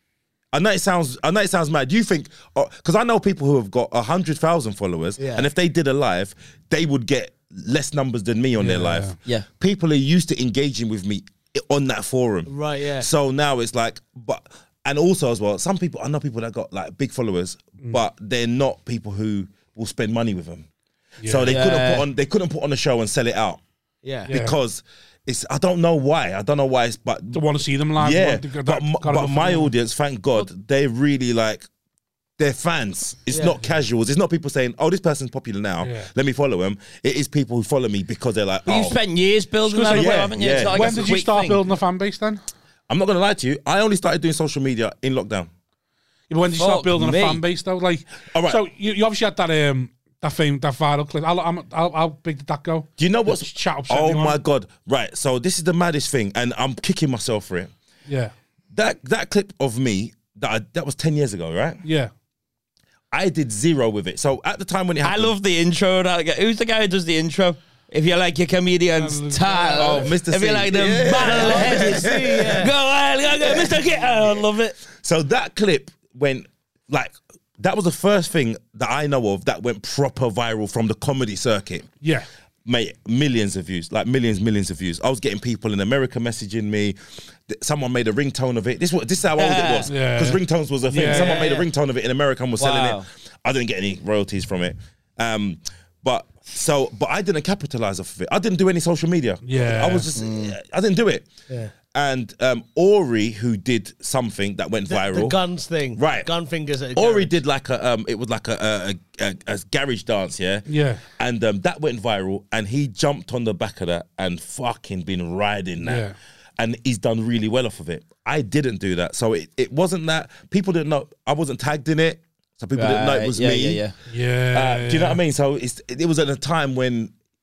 I know it sounds. I know it sounds mad. You think because I know people who have got hundred thousand followers, Yeah. and if they did a live, they would get less numbers than me on their live. Yeah. people are used to engaging with me i- on that forum. Right, yeah. So now it's like, but and also as well, some people I know people that got like big followers, but they're not people who will spend money with them. So they couldn't Yeah. put on. They couldn't put on a show and sell it out Yeah. Yeah. because it's I don't know why I don't know why it's but To want to see them live. yeah want to get but, that m- kind of but my feeling. audience thank God they're really like they're fans it's Yeah. not casuals it's not people saying oh this person's popular now Yeah. let me follow him it is people who follow me because they're like But oh You've spent years building that, Yeah, up, haven't you? It's yeah. not like When a did you quick start thing. building a fan base then? I'm not gonna lie to you I only started doing social media in lockdown Yeah, but when did you Fuck start building me. a fan base though? Like, All right. so you, you obviously had that um that fame that viral clip. How, how, how, how big did that go? do you know what's Just chat up oh everyone. my god right so this is the maddest thing and I'm kicking myself for it Yeah, that that clip of me that I, that was ten years ago right yeah. I did zero with it so at the time when it I happened love the intro. that guy- Who's the guy who does the intro? If you like your comedian's Oh, title, Mr. If you C. like the Yeah. battle-headed, go on, go, go, Mr. K. Oh, I love it. So that clip went like that was the first thing that I know of that went proper viral from the comedy circuit. Yeah. Mate, millions of views, like millions, millions of views. I was getting people in America messaging me. Th- Someone made a ringtone of it. This was this is how old it was Yeah. because ringtones was a thing. Yeah. Someone Yeah, made a yeah. ringtone of it in America and was selling Wow. it. I didn't get any royalties from it, um, but so but I didn't capitalize off of it. I didn't do any social media. Yeah. Mm. I was just I didn't do it. And um, Ori, who did something that went viral, The guns thing. Right. Gun fingers. At a Ori garage. did like a um, it was like a a, a, a garage dance, yeah, Yeah. and um, that went viral, and he jumped on the back of that and fucking been riding that, Yeah. and he's done really well off of it. I didn't do that, so it, it wasn't that people didn't know I wasn't tagged in it, so people didn't know it Right, was yeah, me. yeah, yeah. Uh, Yeah. Do you know what I mean? So it's, it was at a time when